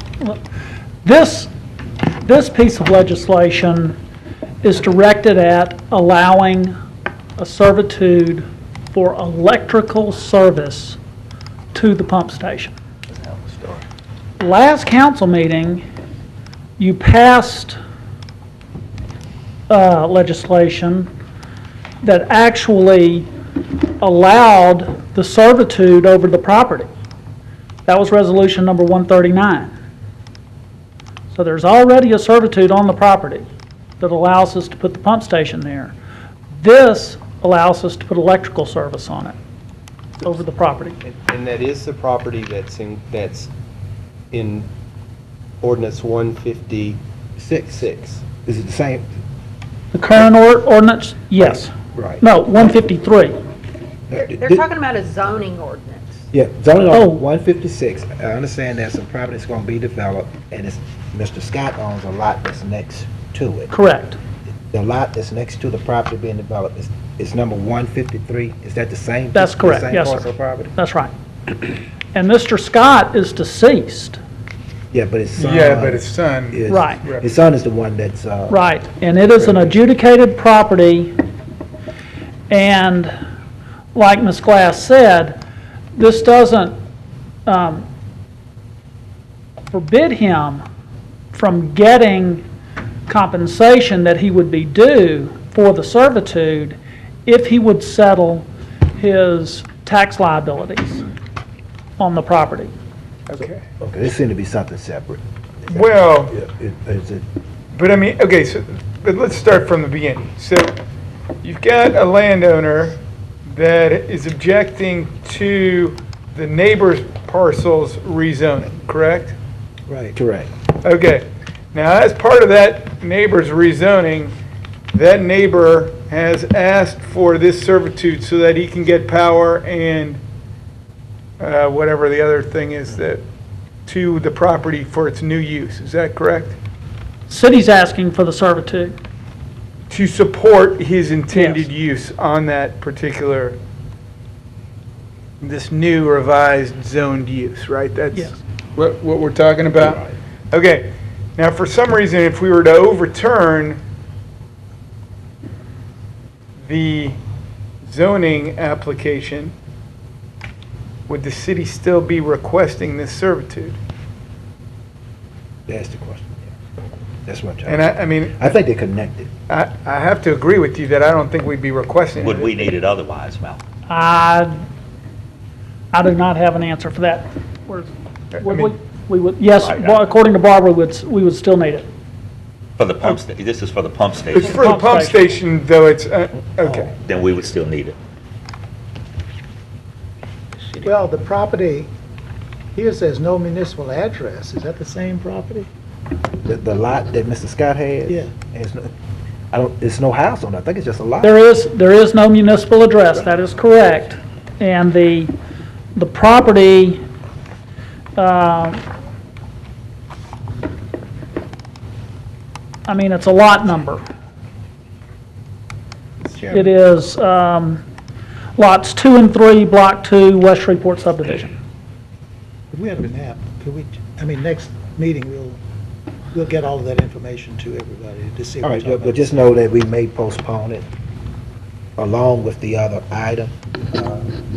This, this piece of legislation is directed at allowing a servitude for electrical service to the pump station. Last council meeting, you passed uh, legislation that actually allowed the servitude over the property. That was resolution number 139. So there's already a servitude on the property that allows us to put the pump station there. This allows us to put electrical service on it, over the property. And that is the property that's in, that's in ordinance one Six. fifty-six. Is it the same? The current or- ordinance, yes. Right. No, 153. They're, they're talking about a zoning ordinance. Yeah, zoning Oh. ordinance one fifty-six. I understand there's some property that's gonna be developed, and it's, Mr. Scott owns a lot that's next to it. Correct. The lot that's next to the property being developed is, is number one fifty-three. Is that the same? That's the correct. same Yes, sir. parcel of property? That's right. And Mr. Scott is deceased. Yeah, but it's son. Yeah, but his son. is- Right. His son is the one that's, uh. Right, and it is an adjudicated property, and like Ms. Glass said, this doesn't um, forbid him from getting compensation that he would be due for the servitude if he would settle his tax liabilities on the property. Okay. Okay, this seemed to be something separate. Well, Yeah, it- Is it, but I mean, okay, so, but let's start from the beginning. So you've got a landowner that is objecting to the neighbor's parcel's rezoning, correct? right. Correct. Okay. Now, as part of that neighbor's rezoning, that neighbor has asked for this servitude so that he can get power and uh, whatever the other thing is that, to the property for its new use. Is that correct? City's asking for the servitude. To support his intended Yes. use on that particular, this new revised zoned use, right? Yes. That's what, what we're talking about? Okay, now for some reason, if we were to overturn the zoning application, would the city still be requesting this servitude? That's the question, yeah. That's what I'm trying And to. I, I mean, I think they're connected. I, I have to agree with you that I don't think we'd be requesting it. Would we need it otherwise, Mel? I, I do not have an answer for that. Would I we, mean- we would, yes, Right. well, according to Barbara, we'd, s- we would still need it. For the pump sta, this is for the pump It's station, for the pump station, though, it's, uh, okay. then we would still need it. Well, the property, here says no municipal address, is that the same property? The, the lot that Mr. Scott had? Yeah. It's, no- I don't, it's no house on it, I think it's just a lot. There is, there is no municipal address, that is correct. And the, the property, uh, I mean, it's a lot number. It is um, lots two and three, block two, West Shreveport subdivision. If we have a map, could we, I mean, next meeting, we'll, we'll get all of that information to everybody to see All what we're right, talking but about. but just know that we may postpone it along with the other item. Uh,